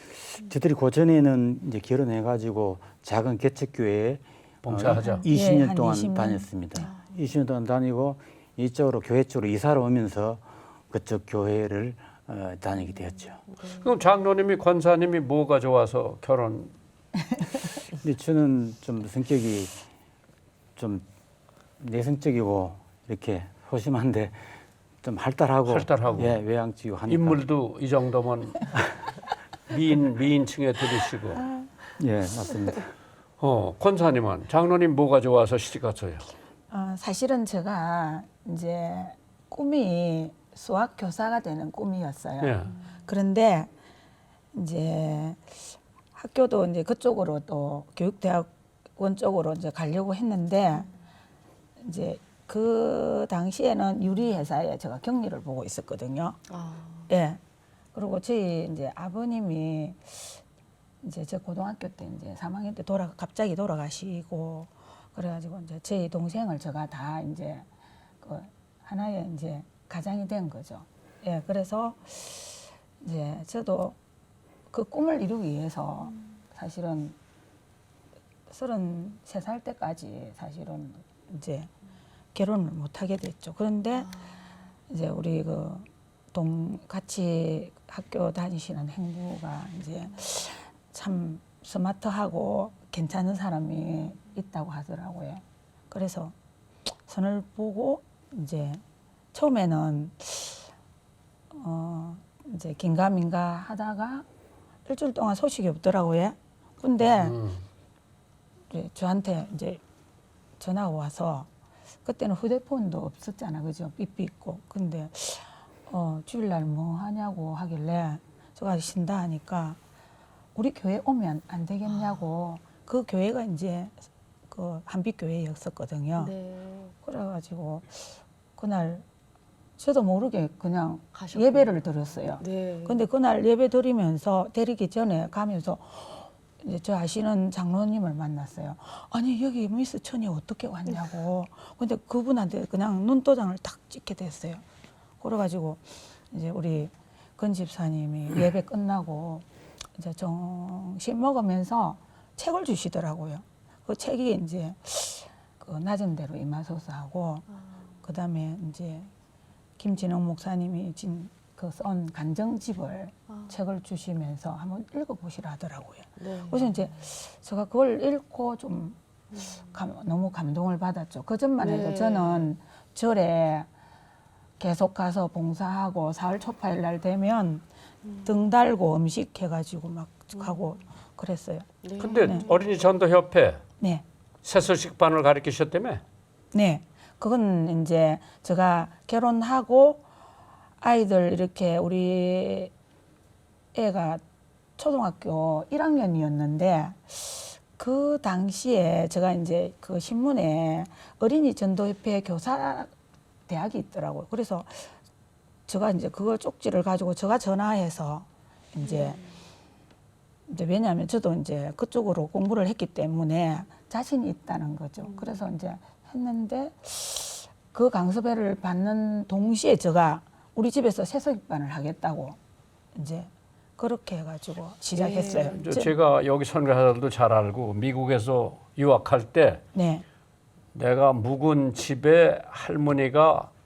저들이 그 전에는 이제 결혼해 가지고 작은 개척 교회에 봉사하자. 어, 20년 예, 한 동안 20년. 다녔습니다. 20년 동안 다니고 이쪽으로 교회 쪽으로 이사를 오면서 그쪽 교회를 어, 다니게 되었죠. 그럼 장로님이 권사님이 뭐가 좋아서 결혼? 근데 저는 좀 성격이 좀 내성적이고 이렇게 소심한데 좀 활달하고, 활달하고. 예, 외향적이고 하니까 인물도 이 정도면 미인 미인층에 들으시고. 예 맞습니다. 어 권사님은 장로님 뭐가 좋아서 시집 갔어요? 어, 사실은 제가 이제 꿈이 수학 교사가 되는 꿈이었어요. 예. 그런데 이제 학교도 이제 그쪽으로 또 교육대학원 쪽으로 이제 가려고 했는데 이제 그 당시에는 유리 회사에 제가 격리를 보고 있었거든요. 아, 예. 그리고 저희 이제 아버님이 이제 저 고등학교 때 이제 3학년 때 돌아 갑자기 돌아가시고 그래가지고 이제 저희 동생을 제가 다 이제 그 하나의 이제 가장이 된 거죠. 예. 그래서 이제 저도 그 꿈을 이루기 위해서 사실은 서른 세살 때까지 사실은 이제 결혼을 못 하게 됐죠. 그런데 이제 우리 그 동 같이 학교 다니시는 행부가 이제 참 스마트하고 괜찮은 사람이 있다고 하더라고요. 그래서 선을 보고 이제 처음에는 어 이제 긴가민가 하다가 일주일 동안 소식이 없더라고요. 근데 음. 이제 저한테 이제 전화가 와서 그때는 휴대폰도 없었잖아, 그죠? 삐삐 있고. 근데 어 주일날 뭐 하냐고 하길래 저가 쉰다 하니까 우리 교회 오면 안 되겠냐고 그 교회가 이제 그 한빛 교회였었거든요. 네. 그래가지고 그날 저도 모르게 그냥 가셨군요. 예배를 드렸어요. 네. 근데 그날 예배 드리면서 데리기 전에 가면서 이제 저 아시는 장로님을 만났어요. 아니 여기 미스 천이 어떻게 왔냐고. 근데 그분한테 그냥 눈도장을 딱 찍게 됐어요. 그래가지고 이제 우리 건 집사님이 예배 끝나고 이제 정신 먹으면서 책을 주시더라고요. 그 책이 이제 그 낮은 대로 임하소서하고 그 다음에 이제 김진영 목사님이 진그쓴 간정집을 책을 주시면서 한번 읽어보시라 하더라고요. 네. 그래서 이제 제가 그걸 읽고 좀 감- 너무 감동을 받았죠. 그 전만 해도 네. 저는 절에 계속 가서 봉사하고 사흘 초파일 날 되면 등 달고 음식 해가지고 막 가고 그랬어요. 네. 근데 네. 어린이 전도 협회 네. 세서식반을 가르치셨다며? 네. 그건 이제 제가 결혼하고 아이들 이렇게 우리 애가 초등학교 1학년이었는데 그 당시에 제가 이제 그 신문에 어린이 전도협회 교사 대학이 있더라고요. 그래서 제가 이제 그걸 쪽지를 가지고 제가 전화해서 이제 이제 왜냐하면 저도 이제 그쪽으로 공부를 했기 때문에 자신이 있다는 거죠. 그래서 이제 했는데 그 강습회를 받는 동시에 제가 우리 집에서 세석반을 하겠다고 이제 그렇게 해가지고 시작했어요. 저 저- 제가 여기 선교사들도 잘 알고 미국에서 유학할 때 네, 내가 묵은 집에 할머니가